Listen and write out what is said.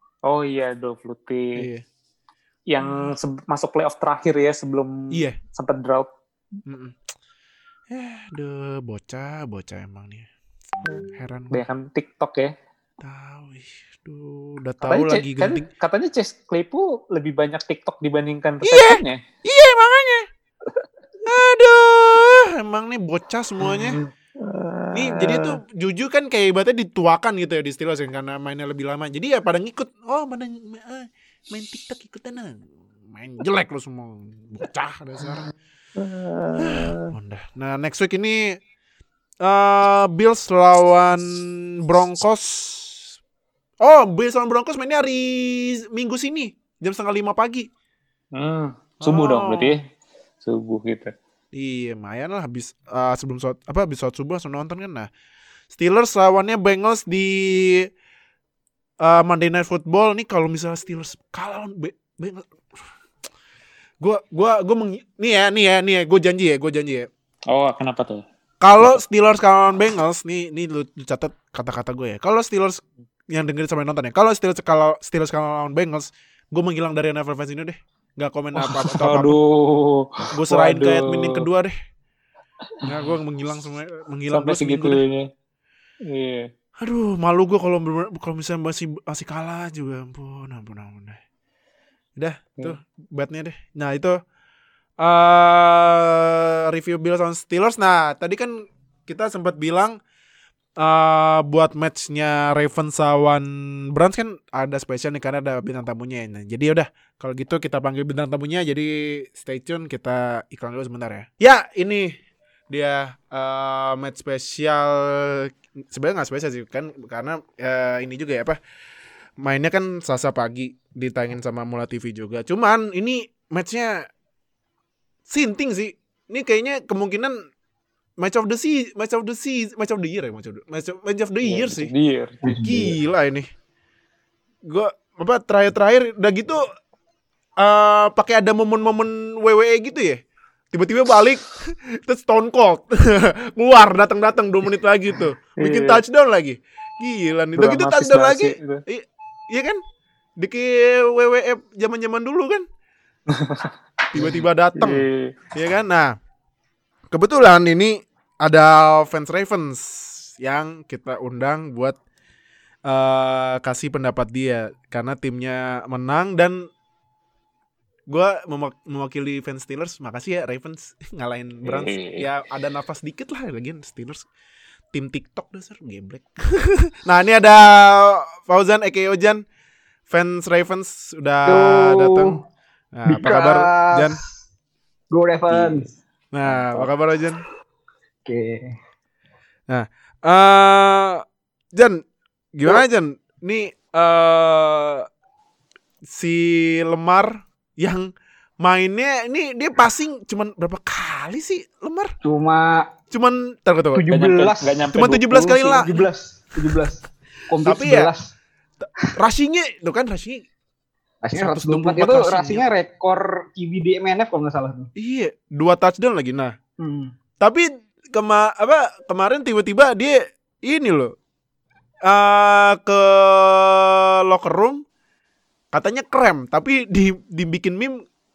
Oh iya, Dove Flutie. Iya. Yang hmm. masuk playoff terakhir ya sebelum iya. sempat drought. Mm -mm. Eh, deh bocah, bocah emang nih. Heran. Banyak TikTok ya. Tahu, duh, udah tahu lagi kan, Katanya Chase Claypool lebih banyak TikTok dibandingkan receptionnya. Iya, yeah, makanya. Aduh, emang nih bocah semuanya. Nih jadi tuh Juju kan kayak ibaratnya dituakan gitu ya di Steelers kan karena mainnya lebih lama. Jadi ya pada ngikut. Oh mana ah, main TikTok ikutan ah. Main jelek lo semua. Bocah dasar. Honda. Nah next week ini eh Bills lawan Broncos. Oh Bills lawan Broncos mainnya hari Minggu sini jam setengah lima pagi. Hmm, subuh Oh. dong berarti ya. Subuh gitu. Iya, lumayan lah habis eh, sebelum sholat apa habis sholat subuh langsung nonton kan. Nah, Steelers lawannya Bengals di eh, Monday Night Football nih kalau misalnya Steelers kalah Bengals gua gua gua meng- nih ya nih ya nih ya gue janji ya gue janji ya Oh, kenapa tuh? kalau Steelers kalah lawan Bengals nih nih lu, catat kata-kata gue ya kalau Steelers yang dengerin sampai nonton ya kalau Steelers kalau Steelers kalah lawan Bengals gue menghilang dari NFL fans ini deh nggak komen apa apa Aduh, gue serahin ke Waduh. admin yang kedua deh Nggak, gue menghilang semua menghilang sampai deh. segitunya. Iya. aduh malu gue kalau kalau misalnya masih masih kalah juga ampun ampun ampun deh udah tuh batnya deh. Nah itu eh review Bills on Steelers. Nah tadi kan kita sempat bilang eh buat matchnya Ravens lawan Browns kan ada spesial nih karena ada bintang tamunya. Nah, jadi udah kalau gitu kita panggil bintang tamunya. Jadi stay tune kita iklan dulu sebentar ya. Ya ini dia eh match spesial sebenarnya nggak spesial sih kan karena eh, ini juga ya apa mainnya kan Selasa pagi ditayangin sama Mula TV juga. Cuman ini matchnya sinting sih. Ini kayaknya kemungkinan match of the sea match of the sea match of the year ya match of the, match of, match of the year sih. Year. gila ini. Gua apa terakhir-terakhir udah gitu eh pakai ada momen-momen WWE gitu ya? Tiba-tiba balik terus Stone Cold keluar datang-datang dua menit lagi tuh. Bikin Iya. touchdown lagi. Gila nih. Udah gitu touchdown lagi. itu. Iya kan? Di WWE zaman-zaman dulu kan? Tiba-tiba datang Iya. ya kan? Nah kebetulan ini ada fans Ravens yang kita undang buat eh kasih pendapat dia. Karena timnya menang dan gua memak- mewakili fans Steelers. Makasih ya Ravens. Ngalahin Browns. Iya. ya ada nafas dikit lah lagi Steelers. Tim TikTok dasar geblek. Nah ini ada Fauzan Eke Ojan fans Ravens udah datang nah, apa kabar Jan Go Ravens. Nah, apa kabar Jan? Oke. Eh, Jan, gimana Jan? Nih eh si Lemar yang mainnya ini dia passing cuman berapa kali sih Lemar? Cuma Cuman tar tunggu, nyampe- 17. nggak nyampe Cuma 17 kali 20 lah. sih. 17. 17. Komplit Tapi ya, 11. rushingnya tuh kan rushing Rasanya 124 124 itu rasanya rekor QB di MNF kalau nggak salah. iya dua touchdown lagi. Nah, Hmm. tapi kema apa kemarin tiba-tiba dia ini loh eh ke locker room katanya krem tapi di dibikin meme